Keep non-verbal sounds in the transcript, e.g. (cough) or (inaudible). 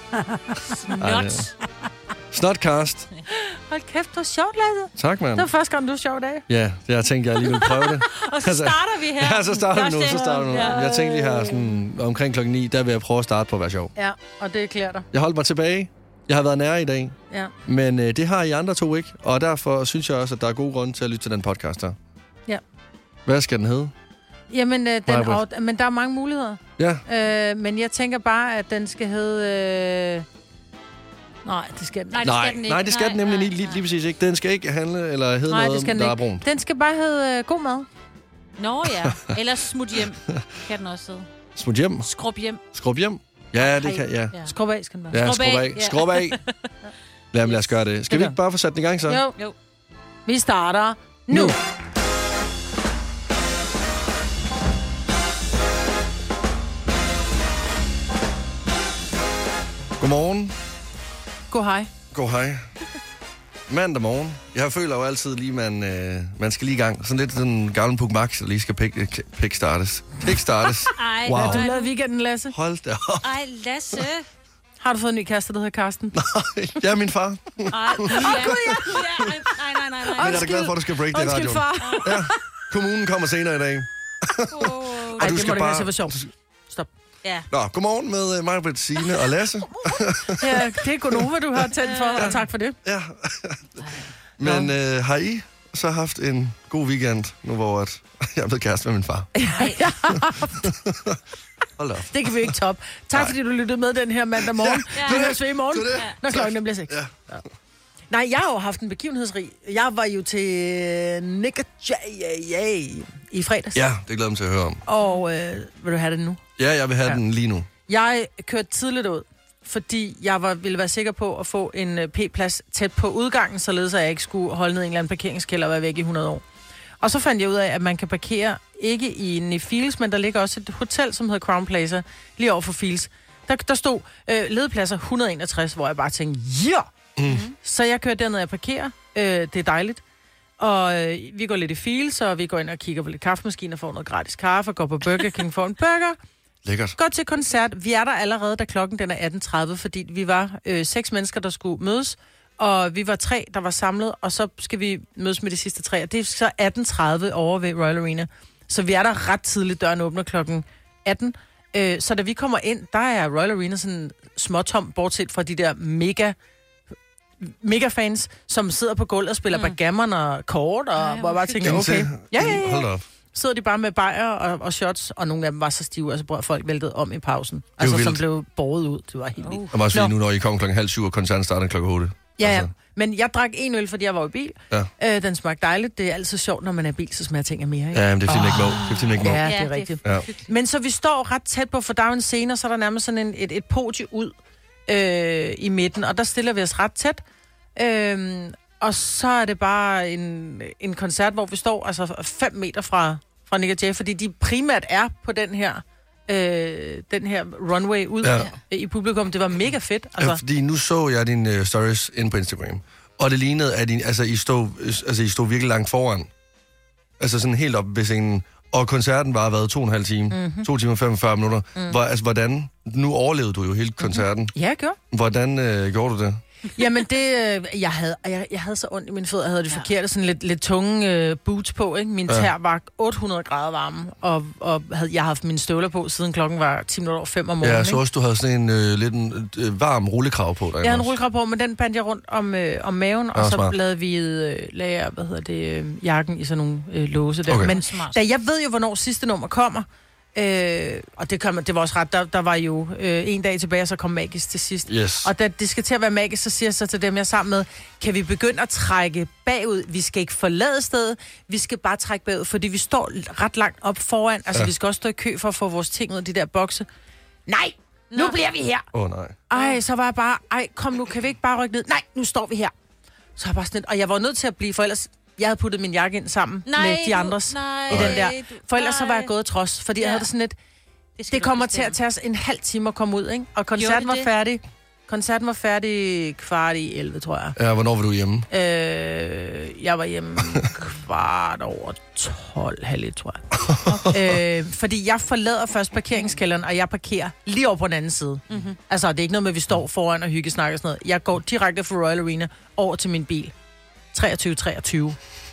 ja. Not. Snotcast. Hold kæft, du er sjovt, Lasse. Tak, mand. Det var første gang, du er sjov i dag. Ja, jeg tænkte, jeg lige ville prøve det. (laughs) Og så Altså, starter vi her. (laughs) Ja, så starter vi nu, Første- så starter vi nu. Ja. Jeg tænkte lige her sådan, omkring klokken 9, der vil jeg prøve at starte på at være sjov. Ja, og det klæder dig. Jeg holdt mig tilbage. Jeg har været nær i dag, Ja. men øh, det har I andre to ikke. Og derfor synes jeg også, at der er god grund til at lytte til den podcast her. Ja. Hvad skal den hedde? Jamen, øh, den, Maja Britt. og, men der er mange muligheder. Ja, Øh, men jeg tænker bare, at den skal hedde... Øh... Nej, det skal den Nej, ikke. det nej, skal den ikke. nej, det skal den Nej, nemlig nej, lige, lige, nej. lige præcis ikke. Den skal ikke handle eller hedde noget, den der er ikke. brunt. Den skal bare hedde øh, god mad. Nå ja, (laughs) ellers smut hjem. Kan den også sidde. Smut hjem, Skrub hjem. skrub hjem. Ja, det Hej. kan, ja. Ja. Skrub af, skal den være. Ja, Skrub skrub af. af, Ja. skrub af. Lad, yes. lad os gøre det. Skal vi Det ikke bare få sat den i gang så? Jo. Jo. Vi starter nu. Nu. nu. Godmorgen. God hej. God hej. Mandag morgen. Jeg føler jo altid lige, man, øh, man skal lige i gang. Sådan lidt den gamle Puk Max, der lige skal pik, øh, pik startes. Pik (laughs) startes. (laughs) Ej, Wow. Hvad har du nej. lavet i weekenden, Lasse? Hold da op. Ej, Lasse. Har du fået en ny kæreste, der hedder (laughs) Karsten? Jeg er min far. Men Ej, ja. ja. Ej, nej, nej, nej. jeg er da glad for, at du skal break det i Undskyld, radioen. far. Ja. Kommunen kommer senere i dag. Åh. Ej, du det skal må du bare- bare... være sjovt. Stop. Ja. Nå, godmorgen med øh, mig, Britt, Signe (laughs) og Lasse. Ja, det er Gunova, du har tændt for, og tak for det. Ja. Men øh, har I så haft en god weekend, nu hvor at (laughs) jeg er blevet kæreste med min far? Hold da op. Det kan vi ikke toppe. Tak fordi du lyttede med den her mandag morgen. Ja. Vi høres ved i morgen, Det er det. når klokken nemlig er seks. Ja. Nej, jeg har jo haft en begivenhedsrig. Jeg var jo til øh, Nick J.A.A. i fredags. ja, det glæder jeg mig til at høre om. Og øh, vil du have det nu? Ja, jeg vil have ja. Ja. den lige nu. Jeg kørte tidligt ud, fordi jeg var, ville være sikker på at få en øh, p-plads tæt på udgangen, således at jeg ikke skulle holde ned i en eller anden parkeringskælder og være væk i 100 år. Og så fandt jeg ud af, at man kan parkere ikke i Nefiles, men der ligger også et hotel, som hedder Crown Plaza, lige over for Fields. Der, der stod øh, ledepladser 161, hvor jeg bare tænkte, ja! Yeah! Mm. Så jeg kører derned og parkerer. Øh, det er dejligt. Og øh, vi går lidt i Fields, og vi går ind og kigger på lidt kaffemaskiner, får noget gratis kaffe, går på Burger King, får en burger. Lækkert. Godt til koncert. Vi er der allerede, da klokken den er 18.30, fordi vi var øh, seks mennesker, der skulle mødes, og vi var tre, der var samlet, og så skal vi mødes med de sidste tre, og det er så 18.30 over ved Royal Arena. Så vi er der ret tidligt, døren åbner klokken 18. Øh, så da vi kommer ind, der er Royal Arena sådan småtom, bortset fra de der mega mega fans, som sidder på gulvet og spiller mm. backgammon og kort, og Ej, hvor jeg bare tænker, Ind okay. til- Ja, ja, ja. Hold da op. sidder de bare med bajer og, og shots, og nogle af dem var så stive, altså bror, folk væltede om i pausen. Altså, som vildt. blev båret ud. Det var helt vildt. Og bare sige Nå. nu, når I kommer klokken halv syv, og koncerten starter klokken otte. Ja, ja. Altså. Men jeg drak en øl, fordi jeg var i bil. Ja. Øh, den smagte dejligt. Det er altid sjovt, når man er i bil, så smager ting af mere. Ikke? Ja, men det er fordi, den ikke må. Det er fordi, den ikke må. Ja, Ja. det er Ja, rigtigt. Ja. Men så vi står ret tæt på, for der er jo en scene, og så er der nærmest sådan en, et, et podie ud øh, i midten, og der stiller vi os ret tæt. Øh, og så er det bare en, en koncert, hvor vi står altså 5 meter fra, fra Nick og Jay, fordi de primært er på den her, øh, den her runway ud Ja. ja. i publikum. Det var mega fedt. ja, Altså, fordi nu så jeg dine uh, stories ind på Instagram. Og det lignede, at I, altså, I, stod, altså, I stod virkelig langt foran. Altså sådan helt op ved scenen. Og koncerten var været to og en halv time. Mhm. Mm-hmm. To timer og 45 minutter. Mm. Hvor, altså, hvordan? Nu overlevede du jo hele koncerten. Mm-hmm. Mhm. ja, jeg gjorde. Hvordan øh, gjorde du det? Jamen det, øh, jeg havde, jeg, jeg havde så ondt i mine fødder, jeg havde det ja. forkerte, sådan lidt, lidt tunge øh, boots på, ikke? Min Ja. tær var 800 grader varme, og, og havde, jeg havde haft mine støvler på, siden klokken var 10 minutter over 5 om morgenen. Ja, jeg ikke? så også, du havde sådan en øh, lidt en, øh, varm rullekrav på dig. Jeg havde en rullekrop på, men den bandt jeg rundt om, øh, om maven, Ah, og så smart. lavede vi, øh, lagde jeg, hvad hedder det, øh, jakken i sådan nogle øh, låse der. Okay. Okay. Men Smart. da jeg ved jo, hvornår sidste nummer kommer, øh, og det, kom, det var også ret, der, der var jo øh, en dag tilbage, og så kom Magisk til sidst. Yes. Og da det skal til at være magisk, så siger jeg så til dem, jeg er sammen med, kan vi begynde at trække bagud? Vi skal ikke forlade stedet, vi skal bare trække bagud, fordi vi står ret langt op foran. Altså, Ja. ja. vi skal også stå i kø for at få vores ting ud af de der bokse. Nej, nu Nå. bliver vi her. Åh oh, nej. Ej, så var jeg bare, ej, kom nu, kan vi ikke bare rykke ned? Nej, nu står vi her. Så jeg bare sådan lidt, og jeg var nødt til at blive, for ellers, jeg havde puttet min jakke ind sammen Nej, med de du- andres nej, i den der. du- For ellers så var jeg nej. gået trods, fordi ja. Ja. jeg havde det sådan lidt, skal det du kommer til bestemme. at tage os en halv time at komme ud, ikke? Og koncerten det var det? færdig Koncerten var færdig kvart i 11, tror jeg. Ja, hvornår var du hjemme? Øh, jeg var (laughs) hjemme kvart over 12, halv et, tror jeg. øh, fordi jeg forlader først parkeringskælderen, og jeg parkerer lige over på den anden Mm. side. Mm-hmm. Altså, det er ikke noget med, at vi står foran og hygge snakker og sådan noget. Jeg går direkte fra Royal Arena over til min bil. 23-23